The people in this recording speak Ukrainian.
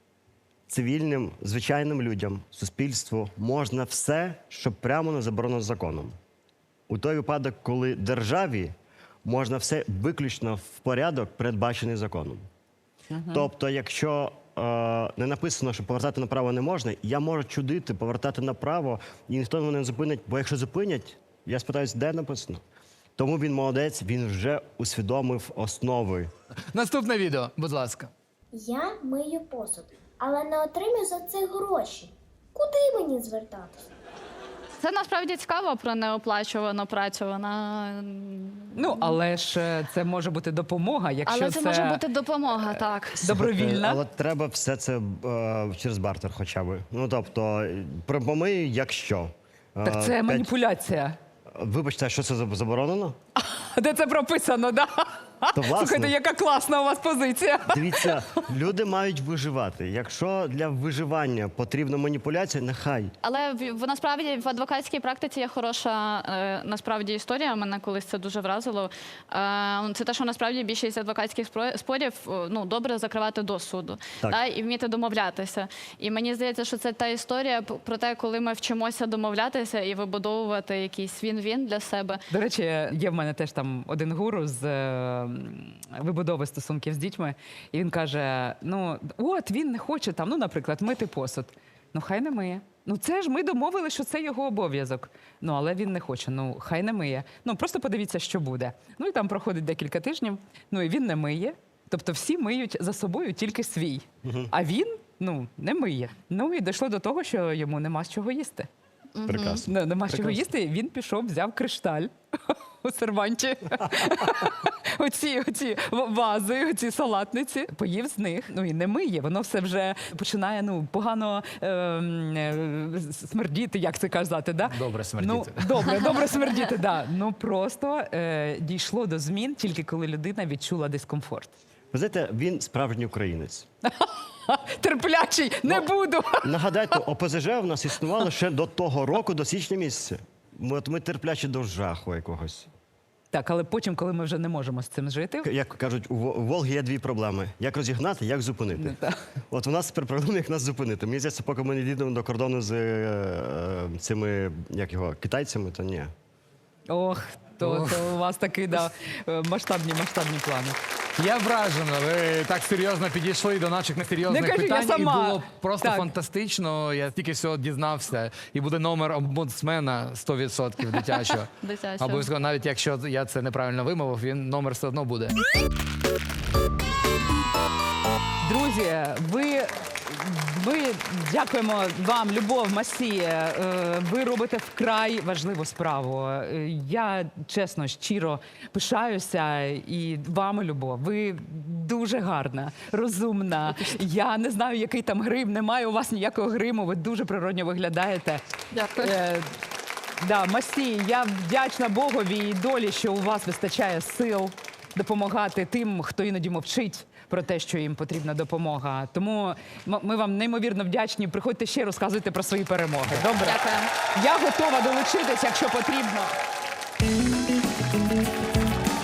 Цивільним, звичайним людям, суспільству можна все, що прямо не заборонено законом. У той випадок, коли державі можна все виключно в порядок, передбачений законом. Тобто, якщо е, не написано, що повертати направо не можна, я можу чудити, повертати направо, і ніхто мене не зупинить, бо якщо зупинять, я спитаюсь, де написано. Тому він молодець, він вже усвідомив основи. Наступне відео, будь ласка. Я мию посуд, але не отримую за це гроші. Куди мені звертатися? Це насправді цікаво про неоплачувану працю. Вона Ну, але ж е, це може бути допомога, якщо але це, може бути допомога, так. добровільна. Е, Але треба все це е, через бартер хоча б. Ну тобто, е, якщо. Е, Так це п'ять- маніпуляція. Вибачте, що це заборонено? Де це прописано, да? То, власне. Слухайте, яка класна у вас позиція. Дивіться, люди мають виживати. Якщо для виживання потрібна маніпуляція, нехай. Але в, в насправді в адвокатській практиці є хороша е, насправді історія. Мене колись це дуже вразило. Е, це те, що насправді більшість адвокатських спро- спорів е, ну добре закривати до суду Так. та, і вміти домовлятися. І мені здається, що це та історія п- про те, коли ми вчимося домовлятися і вибудовувати якийсь він-він для себе. До речі, є в мене теж там один гуру з е, вибудови стосунків з дітьми, і він каже: ну, от він не хоче там, ну, наприклад, мити посуд. Ну, хай не миє. Ну, це ж ми домовили, що це його обов'язок. Ну, але він не хоче. Ну, хай не миє. Ну, просто подивіться, що буде. Ну і там проходить декілька тижнів. Ну і він не миє. Тобто всі миють за собою тільки свій. А він ну не миє. Ну і дійшло до того, що йому нема з чого їсти. Прекрасно. Не, нема чого їсти. Він пішов, взяв кришталь у серванті. оці, оці вази, оці салатниці, поїв з них. Ну і не миє. Воно все вже починає ну погано е, е, смердіти, як це казати. Да? Добре смердіти. Ну, добре, добре смердіти. Да. Ну просто е, дійшло до змін тільки коли людина відчула дискомфорт. Ви знаєте, він справжній українець. Терплячий, не буду. Нагадайте, ОПЗЖ в нас існувало ще до того року, до січня місяця. Ми, от ми терплячі до жаху якогось. Так, але потім, коли ми вже не можемо з цим жити, Як кажуть, у Во- Волги є дві проблеми: як розігнати, як зупинити. Ну. От у нас тепер проблема, як нас зупинити. Мені здається, поки ми не дійдемо до кордону з е, е, цими як його, китайцями, то ні. ох, то, то у вас такі да, е, масштабні масштабні плани. Я вражена. Ви так серйозно підійшли до наших несерйозних Не кажіть, я питань. сама. І було просто Так. фантастично. Я тільки всього дізнався. І буде номер омбудсмена 100% дитячого. Дитячого. Обов'язково, навіть якщо я це неправильно вимовив, він номер все одно буде. Друзі, ви. Ми дякуємо вам, Любов Масі. Е, Ви робите вкрай важливу справу. Е, Я чесно, щиро пишаюся і вами, Любов. Ви дуже гарна, розумна. Я не знаю, який там грим. Немає у вас ніякого гриму. Ви дуже природньо виглядаєте. Дякую. Е, Да, Масі, я вдячна Богові і долі, що у вас вистачає сил допомагати тим, хто іноді мовчить про те, що їм потрібна допомога. Тому ми вам неймовірно вдячні. Приходьте ще розказуйте про свої перемоги. Добре? Дякую. Я готова долучитись, якщо потрібно.